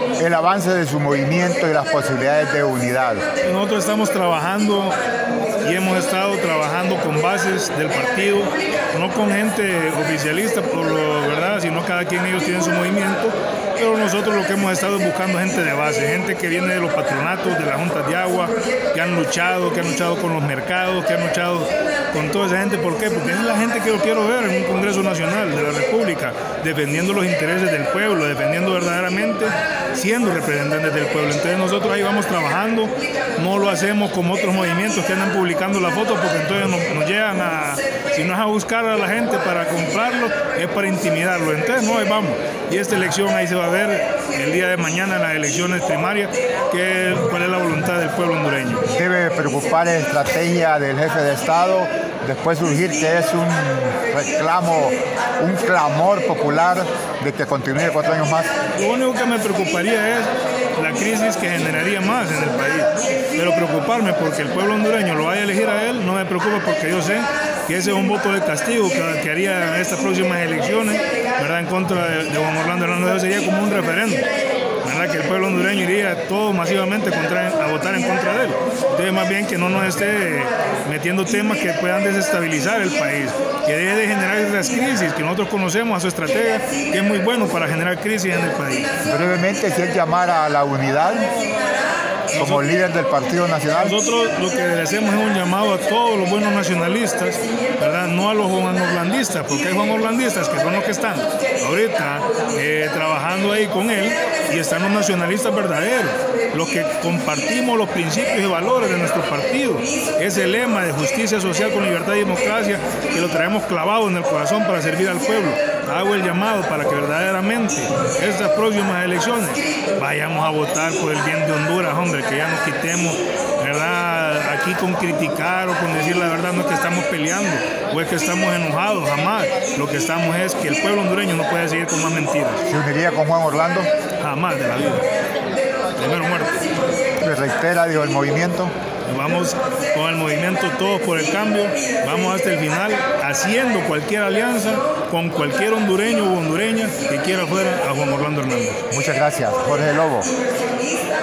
El avance de su movimiento y las posibilidades de unidad. Nosotros estamos trabajando y hemos estado trabajando con bases del partido, no con gente oficialista, por lo verdad, sino cada quien ellos tienen su movimiento, pero nosotros lo que hemos estado buscando gente de base, gente que viene de los patronatos, de las juntas de agua, que han luchado, que han luchado con los mercados, que han luchado con toda esa gente. ¿Por qué? Porque es la gente que yo quiero ver en un Congreso Nacional de la República, defendiendo los intereses del pueblo, defendiendo verdaderamente, siendo representantes del pueblo. Entonces nosotros ahí vamos trabajando, no lo hacemos como otros movimientos que andan publicando la foto, porque entonces nos, nos llegan a, si no es a buscar a la gente para comprarlo, es para intimidarlo. Entonces no, ahí vamos. Y esta elección ahí se va a ver el día de mañana en las elecciones primarias, que cuál es la voluntad del pueblo hondureño. Debe preocupar la estrategia del jefe de Estado después surgir que es un reclamo, un clamor popular de que continúe cuatro años más. Lo único que me preocuparía es la crisis que generaría más en el país. Pero preocuparme porque el pueblo hondureño lo vaya a elegir a él no me preocupa porque yo sé que ese es un voto de castigo que, que haría estas próximas elecciones, ¿verdad? En contra de, de Juan Orlando Hernández, sería como un referéndum. Que el pueblo hondureño iría todo masivamente contra, a votar en contra de él. Entonces, más bien que no nos esté metiendo temas que puedan desestabilizar el país, que deje de generar esas crisis que nosotros conocemos a su estrategia, que es muy bueno para generar crisis en el país. Brevemente, si él llamara a la unidad como líder del Partido Nacional. Nosotros lo que le hacemos es un llamado a todos los buenos nacionalistas, ¿verdad? no a los Juan Orlandistas, porque hay Juan Orlandistas que son los que están ahorita eh, trabajando ahí con él y están los nacionalistas verdaderos, los que compartimos los principios y valores de nuestro partido. Ese lema de justicia social con libertad y democracia que lo traemos clavado en el corazón para servir al pueblo. Hago el llamado para que verdaderamente estas próximas elecciones vayamos a votar por el bien de Honduras, hombre, que ya nos quitemos. Aquí con criticar o con decir la verdad no es que estamos peleando o es que estamos enojados, jamás. Lo que estamos es que el pueblo hondureño no puede seguir con más mentiras. ¿Se uniría con Juan Orlando? Jamás de la vida. Primero muerto. ¿Le reitera, digo, el movimiento? Vamos con el movimiento Todos por el Cambio, vamos hasta el final haciendo cualquier alianza con cualquier hondureño o hondureña que quiera fuera a Juan Orlando Hernández. Muchas gracias. Jorge Lobo,